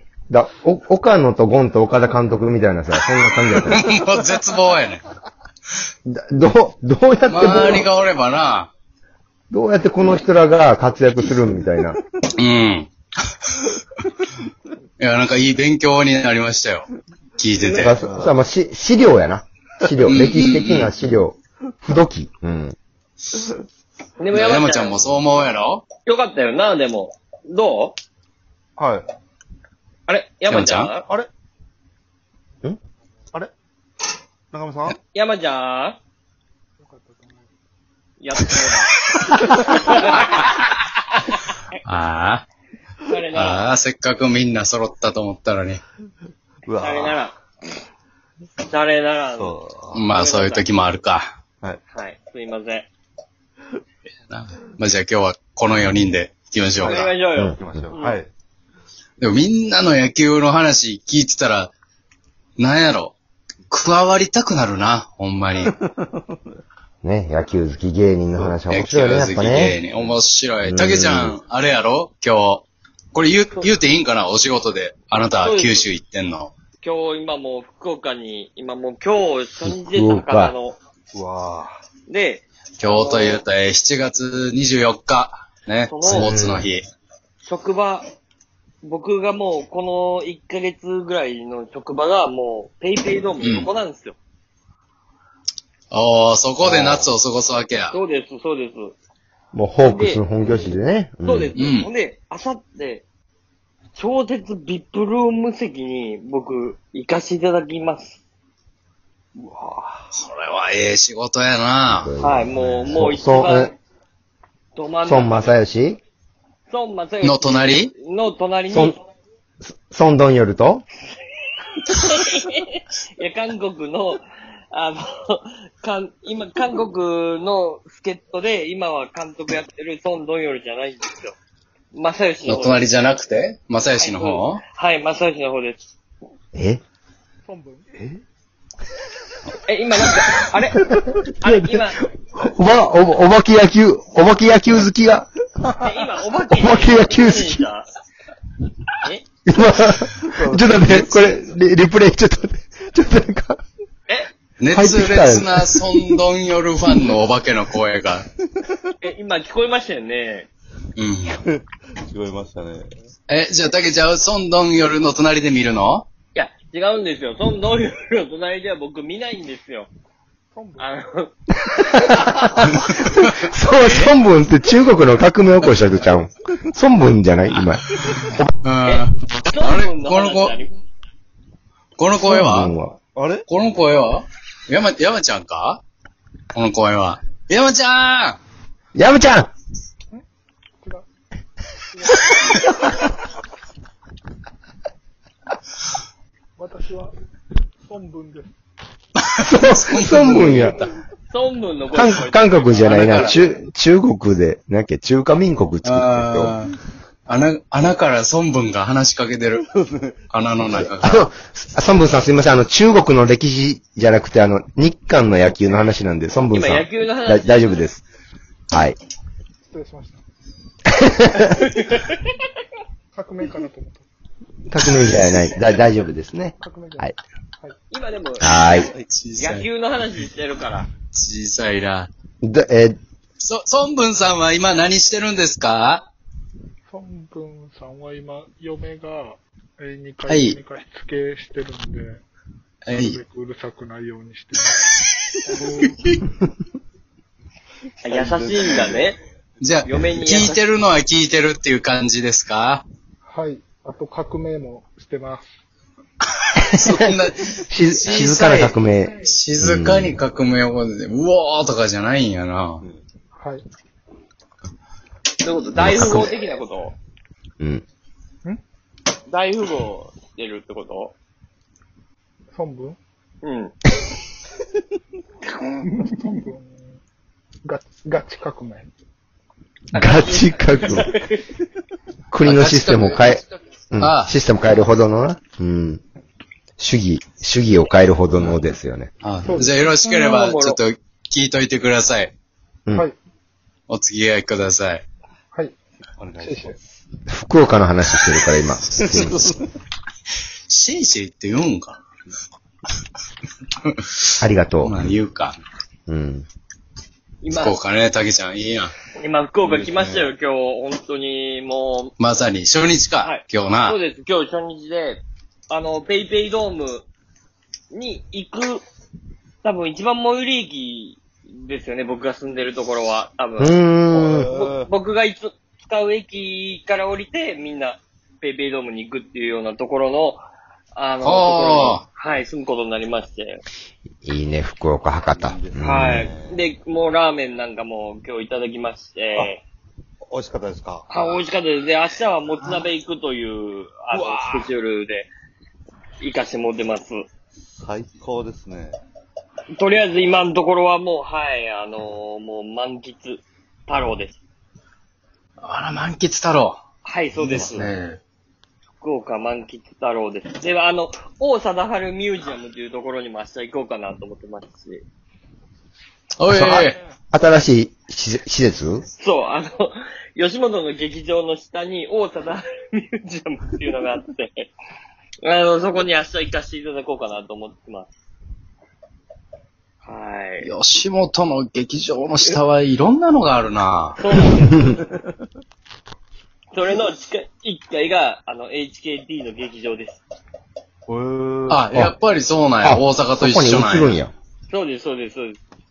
だ、お、岡野とゴンと岡田監督みたいなさ、そんな感じだったねう絶望やねん。だ どう、どうやっても周りがおればな、どうやってこの人らが活躍するみたい な。うん。いや、なんかいい勉強になりましたよ。聞いてだ てか。らそさ、まあ、し、資料やな。資料。歴史的な資料。不土器。うん。でも山ちゃんもそう思うやろよかったよな、でも。どうはい。あれ山ちゃ山んあれんあれ中村さん山ちゃんやってるあな。それあ。なら、 ああ、せっかくみんな揃ったと思ったのに。うそれなわぁ。ら、それなら、はそまあ、そういう時もあるか。う。はい。い、すいません。なまあ、じゃあ今日はこの4人で行きましやょうりかま。しょううよん。行きましょう。うんはい。でもみんなの野球の話聞いてたら、なんやろ、加わりたくなるな、ほんまに。ね、野球好き芸人の話は野 面球白いね、好やっきぱ芸ね。人。面白うい。んたけちゃん、あれやろ今日。これ言う、言うていいんかなお仕事で。あなたそう、です九州行ってんの。今日、今もう福岡に、今もう今日初日でしたからあの、うわで、今日というと、えー7月24日。ね、スそポうーツの日。職場、僕がもうこの1ヶ月ぐらいの職場がもうペイペイドームの横なんですよ。おー、そこで夏を過ごすわけや。そうです、そうです。もう、ホークスの本拠地でね。んそうです。うんほんで、あさって、超絶ビップルーム席に僕、行かせていただきます。それはええ仕事やな。はい、もう、もう一そうそう番え、ど真ん孫中。正義孫正の隣の隣に、孫孫ドンヨルといや、韓国の、あの、韓今、韓国の助っ人で、今は監督やってる孫ドンヨルじゃないんですよ。正義のの方隣じゃなくて正義の方はい、正義の方です。ええ、今なんか、あ れあれ今、えおば、おば、お化け野球、お化け野球好きが、今、お化け。お化け野球好きえ今、ちょっと待って、これ、リリプレイ、ちょっと待って、ちょっとなん か、熱烈なソンドンヨルファンのお化けの声 が。え、今聞こえましたよね。うん。聞こえましたね。え、じゃあ、たけちゃん、ソンドンヨルの隣で見るのいや、違うんですよ。その能力の隣では僕見ないんですよ。あの、そう、孫文って中国の革命を起こした人ちゃうん。孫文じゃない今。うん。どれんどん話になりこの声は孫文は。あれこの声は山、山ちゃんかこの声は。山ち ゃやむちゃん私は、本文です。そう、孫文や。孫文の声韓聞こえて韓国じゃないあだかな。ら中、中国で、なんやっけ、中華民国作ってんる人。あー穴、穴から孫文が話しかけてる。穴の中あかの、孫文さんすいません。あの、中国の歴史じゃなくて、あの、日韓の野球の話なんで、孫文さん。今野球の話だ大丈夫です。はい。失礼しました。革命かなと 思った。革命じゃない。だ大丈夫ですね。革命じゃな。はいい。今でも、はーら。 小さ野い。球の話してるから。小さいな。い。だえーそ、孫文さんは今何してるんですか孫文さんは今、嫁が、えー、2回、はい2回付けしてるんで、はなるいべ。くうるさくないようにしてます。あ 優しいんだね。じゃあ、嫁に優しい聞いてるのは聞いてるっていう感じですかはい。あと、革命もしてます。そんな、し静かな革命。静かに革命を起こして、うおーとかじゃないんやな。はい。どういうこと大富豪的なことうん。大富豪してるってこと孫文うん。孫文ガチ、ガチ革命。ガチ革命。国のシステムを変え、うんあシステム変えるほどのな。うん。主義、主義を変えるほどのですよね。あじゃあよろしければ、ちょっと聞いといてください。うんはい。お付き合いください。はい。お願失礼いししま。ます福岡の話してるから今。 シェイシェイって言うんかありがとまあ言うか。う。うん。今福、岡ね、たけちゃん、いいやん。今福岡来ましたよ、今日。本当に、もまさに、初日か、はい今日う。なそう。です、今日初日で、あの、ペイペイドームに行く、多分一番最寄り駅ですよね、僕が住んでるところは。多う分。ーん。ぼ僕がいつ使う駅から降りて、みんな、ペイペイドームに行くっていうようなところの、あの、とこあーろに、はい、住むことになりまして。いいね、福岡、博多。うんはい。で、もうラーメンなんかも今日いただきまして、美味しかったですかあ美味しかったです。で、明日はもつ鍋行くという、あの、スケジュールで、行かしてもらってます。最高ですね。とりあえず今のところはもう、はい、あのもう満喫、太郎です。あら、満喫太郎。はい、そうです。ね福岡満喫太郎です。では、あの、王貞治ミュージアムというところにも明日行こうかなと思ってますし。おいおいおい。新しい施施設そう、あの、吉本の劇場の下に王貞治ミュージアムっていうのがあって、あの、そこに明日行かせていただこうかなと思ってます。はい。吉本の劇場の下はいろんなのがあるな。そうなんです。それの地下1階が、あの、HKT の劇場です。えー、あ、やっぱりそうなんや。大阪と一緒そこなに移るんんや。や。そうです、そうです、そうです。